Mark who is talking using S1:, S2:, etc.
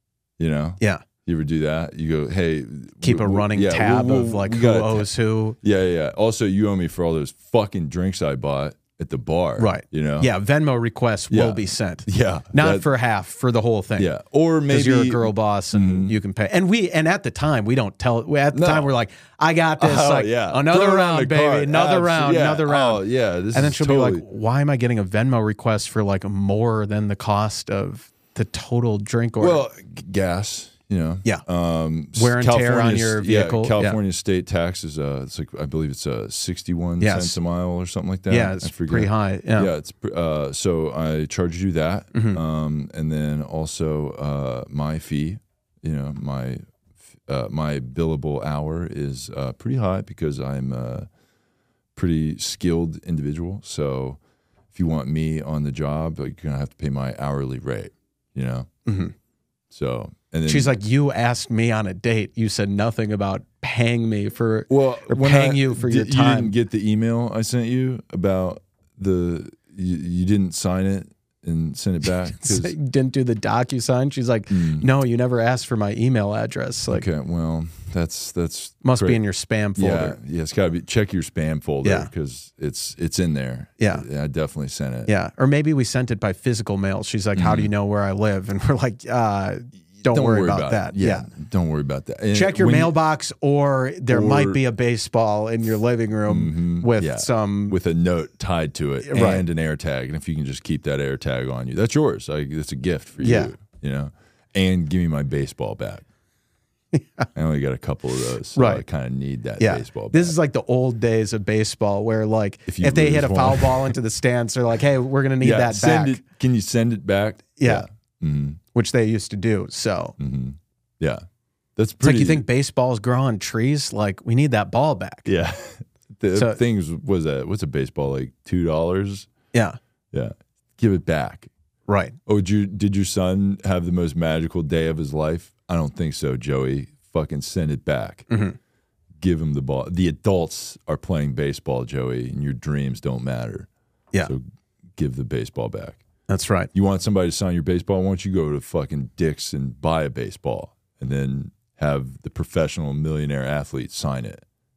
S1: You know.
S2: yeah.
S1: You ever do that? You go, hey,
S2: Keep
S1: we-
S2: a
S1: we-
S2: running
S1: yeah,
S2: tab
S1: we'll-
S2: of
S1: we'll-
S2: like
S1: we
S2: who
S1: gotta ta-
S2: owes who.
S1: yeah, yeah, yeah. Also, you owe me for all those fucking drinks I bought at the bar,
S2: Right.
S1: You know,
S2: Yeah, Venmo requests
S1: Yeah.
S2: will be sent.
S1: yeah,
S2: Not
S1: that-
S2: for half, for the whole thing.
S1: yeah, or
S2: because
S1: maybe Mm-hmm.
S2: you're a girl boss and you can pay. And we and at the time we don't tell. we- At the
S1: No.
S2: time we're like, I got this.
S1: Oh,
S2: like
S1: yeah, Throw
S2: another
S1: it on the
S2: round, baby.
S1: cart.
S2: Another
S1: Abs-
S2: round.
S1: yeah.
S2: Another round.
S1: Oh yeah, this
S2: and then
S1: is
S2: she'll
S1: totally,
S2: be like, Why am I getting a Venmo request for like more than the cost of the total drink order?
S1: well, g- gas, you know,
S2: Yeah.
S1: um, s-
S2: Wear and tear on
S1: California's-
S2: your
S1: yeah,
S2: vehicle. Yeah.
S1: California state tax is uh, it's like I believe it's uh, sixty-one
S2: Yes.
S1: cents a mile or something like that.
S2: yeah, it's
S1: I forget.
S2: pretty high. Yeah. Mm-hmm.
S1: yeah it's pr- uh so i charge you that um and then also uh my fee you know my f- uh, my billable hour is uh pretty high because i'm a pretty skilled individual so if you want me on the job like, you're gonna have to pay my hourly rate you know
S2: Mhm.
S1: so and then
S2: She's like, you asked me on a date. You said nothing about paying me for.
S1: well
S2: or
S1: when
S2: paying
S1: I-
S2: you for
S1: di-
S2: your
S1: you
S2: time.
S1: didn't get the email i sent you about the you, you didn't sign it and send it back 'cause- Mm.
S2: Didn't do the docu sign. She's like, no, you never asked for my email address. Like,
S1: Okay, well, that's that's
S2: must
S1: great.
S2: be in your spam
S1: yeah,
S2: folder.
S1: yeah. It's got to be check your spam folder
S2: Yeah.
S1: because it's it's in there.
S2: Yeah.
S1: I definitely sent it. Mm-hmm.
S2: Yeah. Or maybe we sent it by physical mail. She's like, How do you know where I live? And we're like, uh, don't, worry, about,
S1: it.
S2: that. Yeah.
S1: don't worry about that. And
S2: Check your
S1: when you-
S2: mailbox, or there might
S1: Or-
S2: be a baseball in your living room
S1: Mhm.
S2: with
S1: Yeah.
S2: some.
S1: with a note tied to it
S2: Right.
S1: and an air tag. And if you can just keep that air tag on you, that's yours. Like that's a gift for
S2: Yeah.
S1: you. You know, and give me my baseball back. I only got a couple of those, so I
S2: Right.
S1: kind of need that
S2: yeah,
S1: baseball.
S2: this
S1: bat.
S2: is like the old days of baseball, where like
S1: If
S2: if,
S1: you
S2: they hit a
S1: lose
S2: foul
S1: one.
S2: ball into the stands, they're like, "Hey, we're gonna need
S1: yeah,
S2: that
S1: send
S2: back,"
S1: It, can you send it back?
S2: Yeah.
S1: yeah. Mhm.
S2: which they used to do. So
S1: Mhm. Yeah. That's
S2: it's like
S1: pretty.
S2: you think baseball's growing trees? Like we need that ball back.
S1: Yeah. The
S2: So-
S1: things was that what's a baseball like two dollars?
S2: Yeah,
S1: Yeah. Give it back.
S2: right.
S1: Oh, did you did your son have the most magical day of his life? I don't think so, Joey. Fucking send it back.
S2: Mhm.
S1: Give him the ball. The adults are playing baseball, Joey, and your dreams don't matter.
S2: Yeah.
S1: So give the baseball back.
S2: That's right.
S1: You want somebody to sign your baseball? Why don't you go to fucking Dick's and buy a baseball and then have the professional millionaire athlete sign it?